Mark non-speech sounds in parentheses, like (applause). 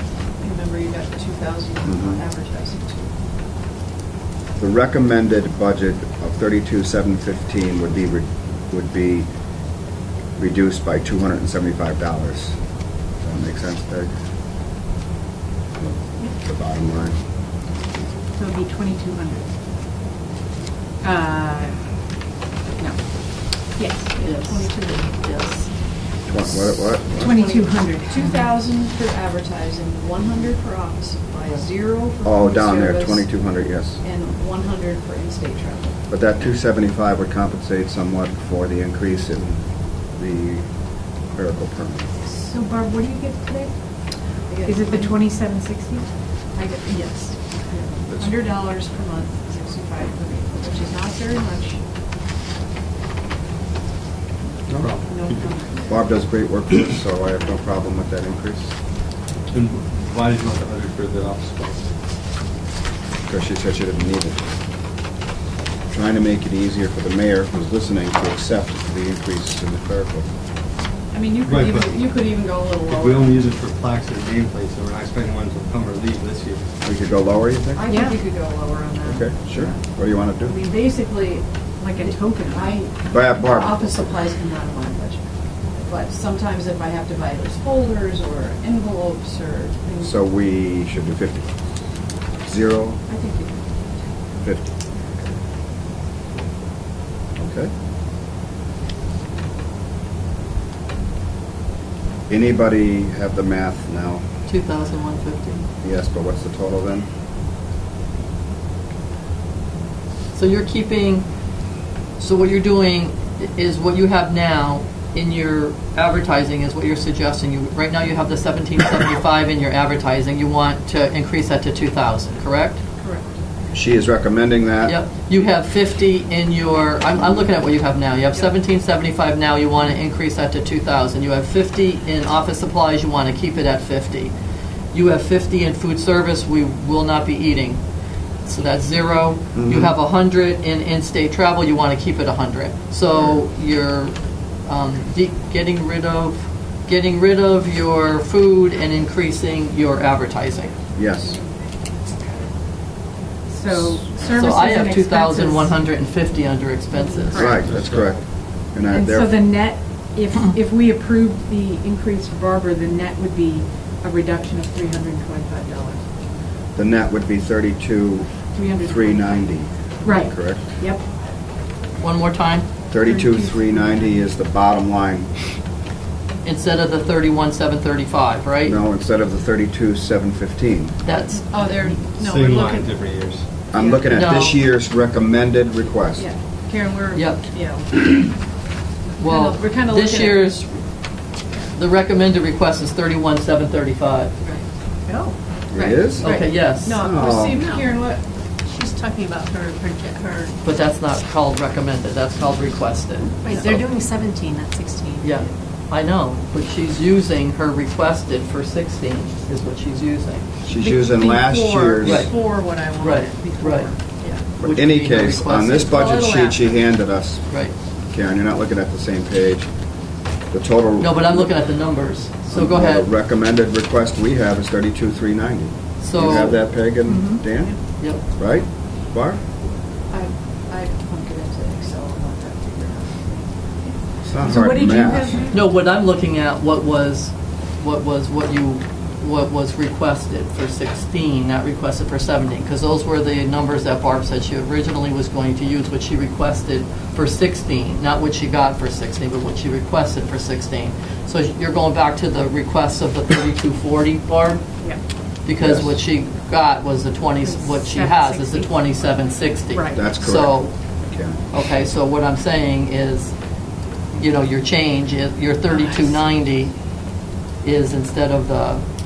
Remember, you got two thousand Mhm. on advertising too. the recommended budget of thirty-two, seven fifteen would be, re- would be reduced by two hundred and seventy-five dollars. Does that make sense, Peg? The bottom line. So it'd be twenty-two hundred. Uh, no. Yeah, Yes. Twenty-two. Yes. Twen- What, what? what? Twenty-two hundred. Two thousand for advertising, one hundred for office supplies, zero for. Oh, food down there, service, twenty-two hundred, yes. And one hundred for in-state travel. But that two seventy-five would compensate somewhat for the increase in the clerical permit. So Barb, what do you get today? I get Is it the one- twenty-seven sixty? I get, yes. That's- Hundred dollars per month, sixty-five per week, which is not very much. No (laughs) No comment. Barb does great work for us, so I have no problem with that increase, And why did you want the hundred for the office supplies? because she said she didn't need it. Trying to make it easier for the mayor who's listening to accept the increase in the clerical. I mean, you could Right, but- even, you could even go a little lower. If we only use it for plaques and nameplates, and we're not expecting one to come or leave this year. We could go lower, you think? I Yeah. think we could go lower on that. Okay, sure. What do you want to I mean, do? basically, Like a token? I, Bar- Barb. office supplies come out of my budget. But sometimes if I have to buy those folders or envelopes or things. So we should do fifty. Zero, I think you could. fifty. Okay. Anybody have the math now? 2,150. Yes, but what's the total then? So you're keeping, so what you're doing i- is what you have now in your advertising is what you're suggesting. You, right now you have the 1775 in your advertising. You want to increase that to 2,000, correct? Correct. She is recommending that. Yep. You have 50 in your, I'm, I'm looking at what you have now. You have Yep. 1775 now, you want to increase that to 2,000. You have 50 in office supplies, you want to keep it at 50. You have 50 in food service, we will not be eating. So that's zero. You Mhm. have 100 in in-state travel, you want to keep it 100. So you're um, de- getting rid of, getting rid of your food and increasing your advertising. Yes. So services and So I have expenses. 2,150 under expenses. Correct. Right, that's correct. And I And so the there, net, if, if we approved the increase for Barbara, the net would be a reduction of three hundred and twenty-five dollars. the net would be thirty-two, three ninety. Right. Correct? Yep. One more time, Thirty-two, three ninety is the bottom line. instead of the thirty-one, seven thirty-five, right? No, instead of the thirty-two, seven fifteen. That's, Oh, there, no, we're Same line, looking, different years. I'm looking at this No. year's recommended request. yeah, Karen, we're, Yep. yeah, well, We're kinda this looking at- year's, the recommended request is thirty-one, seven thirty-five. right. Oh. Right. It is? Right. Okay, yes. No, but see, Oh. Karen, what, she's talking about her, her, But that's not called recommended, that's called requested. Right, they're doing 17, not 16. Yeah, I know, but she's using her requested for sixteen is what she's using. She's using last before- year's. Right. Before what I wanted, Right, before. right. Yeah. But Which any would be the case, on request. this budget Total sheet she handed us, Right. Karen, you're not looking at the same page. The total. No, but I'm looking at the numbers, so go ahead. The recommended request we have is thirty-two, three ninety. So- You have that, Peg Mm-hmm. and Dan, Yep. right? Bar? I, I plunked it into Excel and let that figure out. It's not So hard what did you math. have? No, what I'm looking at, what was, what was, what you, what was requested for 16, not requested for 17, because those were the numbers that Barb said she originally was going to use, what she requested for 16, not what she got for 16, but what she requested for 16. So you're going back to the requests of the 3240, Barb? Yep. Because Yes. what she got was the 20, what she has is the 760. 2760. Right. That's So correct. Karen. Okay, so what I'm saying is, you know, your change, is- your 3290 is instead of the,